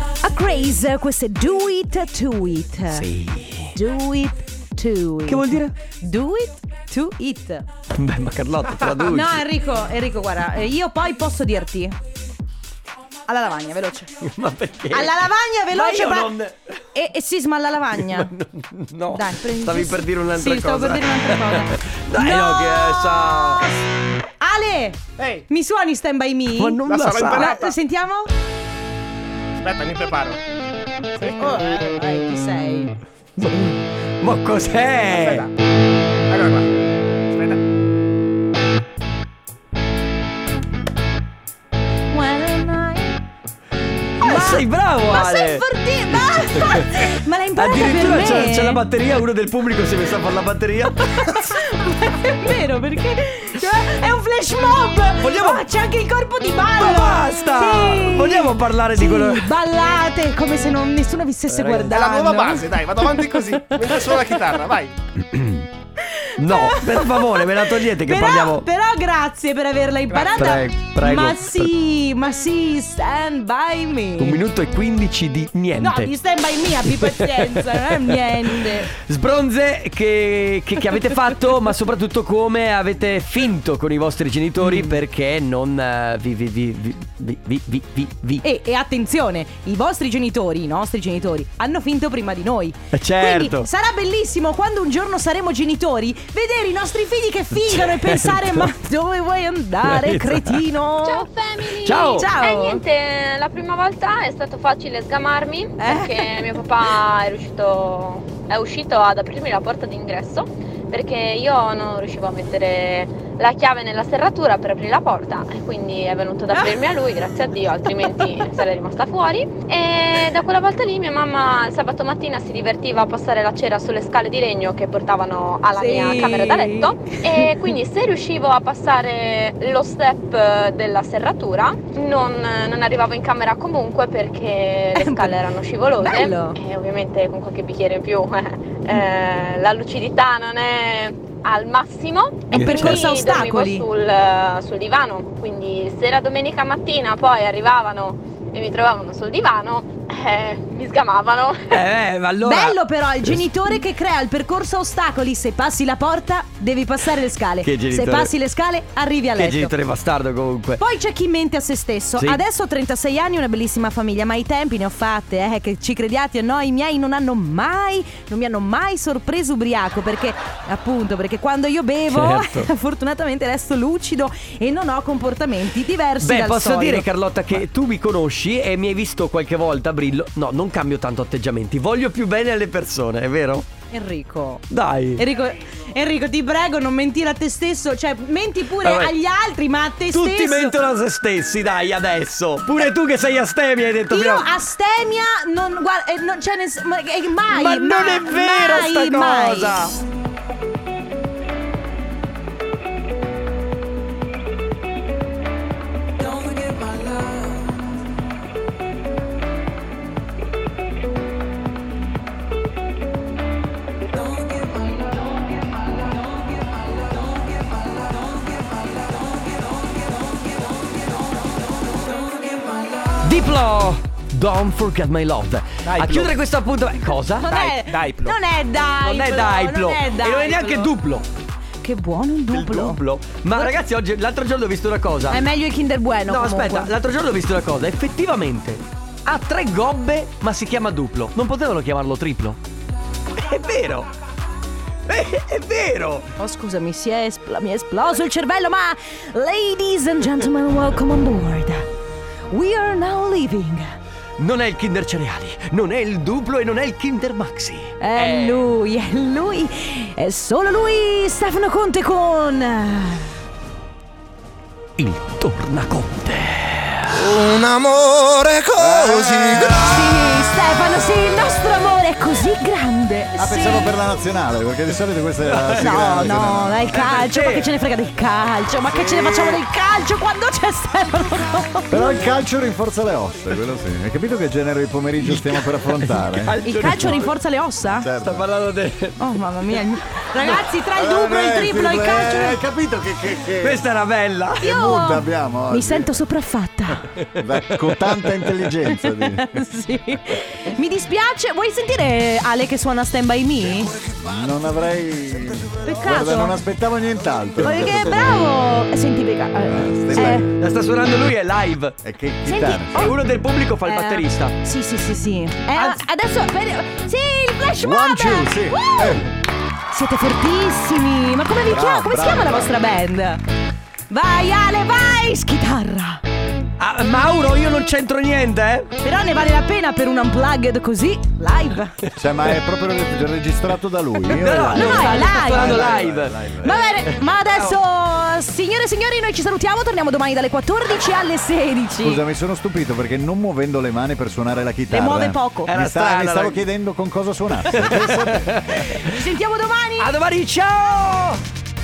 A craze, questo è do it to it. Sì. Do it to it. Che vuol dire? Ah, Do it to it. Ah, Beh, ma Carlotta, traduci. No, Enrico, Enrico, guarda, eh, io poi posso dirti. Alla lavagna, veloce. ma perché? Alla lavagna, veloce. Eh, Ma va- io non... E, e sisma alla lavagna. No, Dai, prendi- stavi per dire un'altra Sì, cosa. stavo per dire un'altra cosa. Dai, no, che sa... Ale! Mi suoni Stand By Me? Ma non La la sarò sa. imparata. La- Sentiamo? Aspetta, mi preparo. Oh, eh, vai, chi sei? Ma cos'è? Eccola qua. Aspetta. Ma Eh, sei bravo, ma Ale! sei forti- ma- ma l'hai imparata Addirittura per me. c'è, c'è la batteria, uno del pubblico si è messo a fare la batteria. Ma è vero, perché è un flash mob! Vogliamo- Oh, c'è anche il corpo di ballo! Ma basta! Sì. Vogliamo parlare di Sì, quello. Ballate come se non- nessuno vi stesse Ragazzi, guardando. È la nuova base, dai, vado avanti così. Mentre suono la chitarra, vai. No, per favore, me la togliete che Però, parliamo. però grazie per averla imparata. Prego, prego, ma prego. sì, ma sì, stand by me. Un minuto e 15 di niente. No, di stand by me, abbi pazienza, non è niente. Sbronze che, che- che avete fatto, ma soprattutto come avete finto con i vostri genitori Mm. perché non eh, vi, vi, vi, vi, vi, vi, vi, vi- vi- E, e attenzione, i vostri genitori, i nostri genitori, hanno finto prima di noi. Eh, certo. Quindi sarà bellissimo quando un giorno saremo genitori vedere i nostri figli che fingano e Certo. pensare ma dove vuoi andare, Esatto. cretino? Ciao family! Ciao. Ciao. E niente, la prima volta è stato facile sgamarmi Eh? perché mio papà è riuscito è uscito ad aprirmi la porta d'ingresso perché io non riuscivo a mettere la chiave nella serratura per aprire la porta e quindi è venuto ad aprirmi a lui, grazie a Dio, altrimenti sarei rimasta fuori. E Eh, da quella volta lì mia mamma il sabato mattina si divertiva a passare la cera sulle scale di legno che portavano alla Sì. mia camera da letto e quindi se riuscivo a passare lo step eh, della serratura non, non arrivavo in camera comunque perché le scale erano scivolose Eh, Bello. e ovviamente con qualche bicchiere in più eh, eh, la lucidità non è al massimo e Un percorso a quindi dormivo ostacoli. sul, eh, sul divano quindi se la domenica mattina poi arrivavano e mi trovavano sul divano eh, mi sgamavano Eh, eh, ma allora. Bello però il genitore che crea il percorso a ostacoli, se passi la porta devi passare le scale, Che se genitore- passi le scale arrivi a Che letto. genitore bastardo comunque. Poi c'è chi mente a se stesso. Sì. Adesso ho 36 anni, una bellissima famiglia, ma i tempi ne ho fatte, eh, che ci crediate o no, i miei non hanno mai, non mi hanno mai sorpreso ubriaco, perché appunto, perché quando io bevo, Certo. fortunatamente resto lucido e non ho comportamenti diversi Beh, dal posso solito. dire Carlotta che tu mi conosci e mi hai visto qualche volta brillo. No, non cambio tanto atteggiamenti, voglio più bene alle persone, è vero? Enrico. Dai. Enrico, Enrico, ti prego, non mentire a te stesso, cioè menti pure Vabbè. agli altri, ma a te Tutti stesso. mentono a se stessi, dai, adesso. Pure tu che sei astemia hai detto Io prima. astemia non guarda, eh, non c'è ness- ma- eh, mai, Ma non mai, è vero mai, sta mai. cosa. Diplo! Don't forget my love. a chiudere questo appuntamento. Cosa? Non è Diplo. Non è Diplo. Non è Diplo. Non è E non è neanche Diplo. duplo. Che buono il Il duplo. duplo. Ma ragazzi, oggi, l'altro giorno ho visto una cosa. È meglio il Kinder Bueno. No, comunque. aspetta, l'altro giorno ho visto una cosa, effettivamente ha tre gobbe, ma si chiama duplo. Non potevano chiamarlo triplo. È vero. È, è vero. Oh, scusa, mi, si è espl- mi è esploso il cervello, ma. Ladies and gentlemen, welcome on board. We are now leaving. Non è il Kinder Cereali, non è il duplo e non è il Kinder Maxi. È Eh. lui, è lui, è solo lui, Stefano Conte con. Il Tornaconte. Un amore così grande. Sì, Stefano, sì, il nostro amore è così grande. Ah, sì. pensavo per la nazionale, perché di solito questa è la sigla della No, no, nazionale. è il calcio, ma che ce ne frega del calcio? Ma che ce ne facciamo del calcio quando c'è Stefano? Conte? Però il calcio rinforza le ossa, quello sì. Hai capito che genere di pomeriggio stiamo per affrontare? Il calcio rinforza le ossa? Certo. Eh, Sta parlando del. Oh mamma mia. Ragazzi, tra il duplo e il triplo, il calcio. Hai capito che, che, che... Questa era bella. Che mood abbiamo oggi? Mi sento sopraffatta. Da- con tanta intelligenza. di- sì. Mi dispiace. Vuoi sentire Ale che suona Stand By Me? Non avrei... Peccato. Guarda, non aspettavo nient'altro. Perché è bravo. Eh, Senti, Beca. eh, eh, La sta suonando lui, è live. E che Senti, chitarra. E uno del pubblico fa il Eh, batterista. Sì, sì, sì, sì. Eh, adesso. per- Sì, il flash mob! One, two, sì. Woo! Eh. Siete fortissimi! Ma come vi Bravo, chiama? Come si bravo, chiama la bravo. vostra band? Vai Ale, vai! Schitarra! Ah, Mauro, io non c'entro niente, eh. Però ne vale la pena per un unplugged così, live. Cioè, ma è proprio re- registrato da lui. Io- No, no, no, sta- è sta live. suonando live. Va bene, ma adesso, signore e signori, noi ci salutiamo. Torniamo domani dalle 14 alle 16. Scusa, mi sono stupito perché non muovendo le mani per suonare la chitarra. muove poco. Mi, Era sta- mi strana, stavo la- chiedendo con cosa suonasse. Ci sentiamo domani. A domani, ciao!